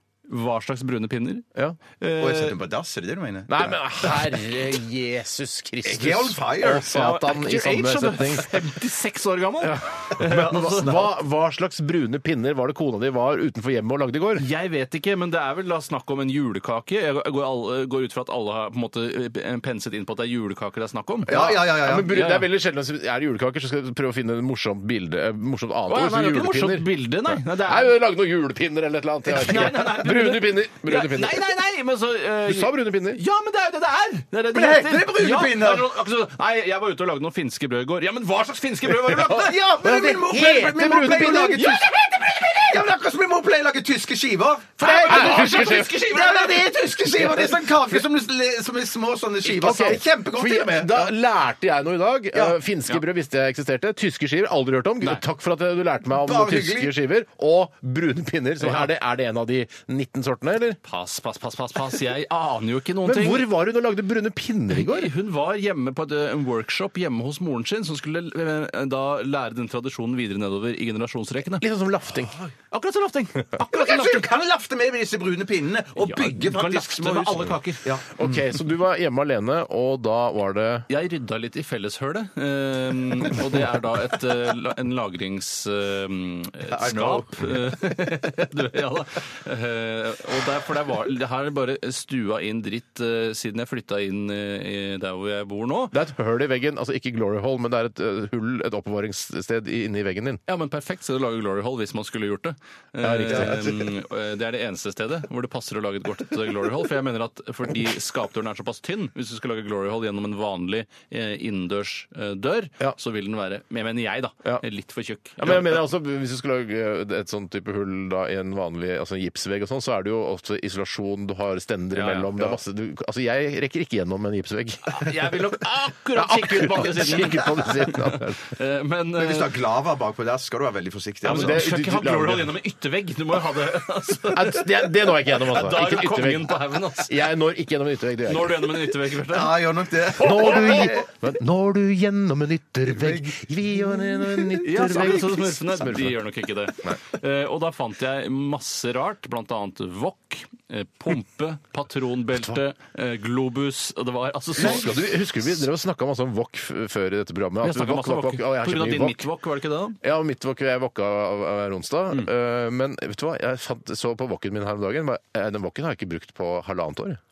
Hva slags brune pinner? Eh, Ja. Å, jeg setter dem på dass, er det det du mener? Nei, men herre Jesus Kristus. Jeg er on fire. Og Satan i Your age, samme skjønner du. setning. 56 år gammel? Men hva, hva, hva slags brune pinner var det kona di var utenfor hjemmet og lagde i går? Jeg vet ikke, men det er vel da snakk om en julekake. Jeg går, alle, går ut fra at alle har på en måte eh, penset inn på at det er julekaker det er snakk om. Ja, ja, ja. ja, ja. men bru- Ja, ja. Det er veldig sjelden at Er det julekaker, så skal jeg prøve å finne et morsomt bilde. eh, Morsomt annet Å, ord. ja, nei, som det er ikke noe morsomt julepinner. bilde, nei. nei, det Nei, er... vi lagde noen julepinner eller et eller annet. Jeg vet ikke. Nei, nei, nei, men- brune pinner. Brune pinner. Nei, nei, nei, men så eh, Du sa brune pinner. Ja, men det er jo det det er! Det er det Men det heter det brune Ja, pinner. det er sånn- akkurat sånn, Nei, jeg var ute og lagde noen finske brød i går. Ja, men hva slags finske brød var det du lagde? Ja, men min mor heter pleier- min mor brune pleier å pinner. lage Ja, tysk- Ja, men akkurat som min mor pleier å lage tyske skiver. For Nei, det er men hva tyske slags skiver. finske Ja, skiver men er det det? er tyske skiver! Det er sånn kake som, du- som er små sånne skiver. Ok, Okay. Kjempegodt. for til og med. Da lærte jeg noe i dag. Ja. Eh, Finske brød visste jeg eksisterte. Tyske skiver aldri hørt om. Nei. Takk for at eh, du lærte meg om Bare tyske hyggelig. skiver. Og brune pinner. Så Ja. er, det, er det en av de 19 sortene, eller? Pass, pass, pass, pass, pass. Jeg aner jo ikke noen Men ting. hvor var hun og lagde brune pinner i går? Hun var hjemme på et, eh, en workshop hjemme hos moren sin, som skulle eh, da lære den tradisjonen videre nedover i generasjonsrekkene. Litt sånn som lafting. Akkurat som lafting! Akkurat som Kanskje du lafting. kan lafte med disse brune pinnene og Ja, bygge du kan faktisk lafte små med hus. alle kaker. Ja. Ok, Så du var hjemme alene, og da var det Jeg rydda litt i felleshølet. ehm, og det er da et, eh, la- en ehm, I know. lagringsskap. ja da. Eh, og der, for der var, det her er bare stua inn dritt eh, siden jeg flytta inn eh, i der hvor jeg bor nå. Det er et høl i veggen. Altså ikke glory hole, men det er et eh, hull, et oppbevaringssted i- inni veggen din. Ja, men Perfekt sted å lage glory hole hvis man skulle gjort det. Ehm, eh, det er det eneste stedet hvor det passer å lage et godt eh, glory hole. For jeg mener at fordi skapdøren er såpass tynn, hvis du skal lage glory hole gjennom en vanlig eh, innendørs eh, dør, Ja. så vil den være, jeg mener jeg, da, eh, Ja. litt for tjukk. Ja, men jeg mener også, Hvis du skulle lage et sånn type hull da, i en vanlig altså en gipsvegg, og sånn, så er det jo også isolasjon, du har stender Ja, ja. imellom det er masse, du, altså Jeg rekker ikke gjennom en gipsvegg. Jeg vil nok akkurat kikke ut bak i siden. Kikke på den siden. av den. Eh, Men, Men hvis du eh, har glava bakpå der, skal du være veldig forsiktig. ja, men altså. du det- skal du- ikke ha du lager glory det. hole gjennom en yttervegg. Du må jo ha det altså. Nei, Det, det når jeg ikke gjennom. Da Altså. er Ikke du en kongen yttervegg. på haugen, altså. Jeg når ikke gjennom en yttervegg. Det gjør jeg Når ikke. du gjennom en yttervegg, Ja, Bjarte? jeg gjør nok det. Når du, men når du gjennom en yttervegg Vi gjennom en Ja, så yttervegg akkurat som smurfene. De Smurfene. gjør nok ikke det. Eh, og da fant jeg masse rart, blant annet wok, eh, pumpe, patronbelte, eh, globus og Det var altså så Husker du, husker du vi drev og snakka masse om wok f- før i dette programmet? Jeg At snakka wok, masse om wok, wok. wok, På å, jeg har grunn av kjempemye din wok. midtvok, var det ikke det? da? Ja, mitt wok, jeg vokka av- av hver onsdag. Eh, men vet du hva, jeg fant, så på woken min her om dagen. bare, eh, Den woken har jeg ikke brukt på halvannet år.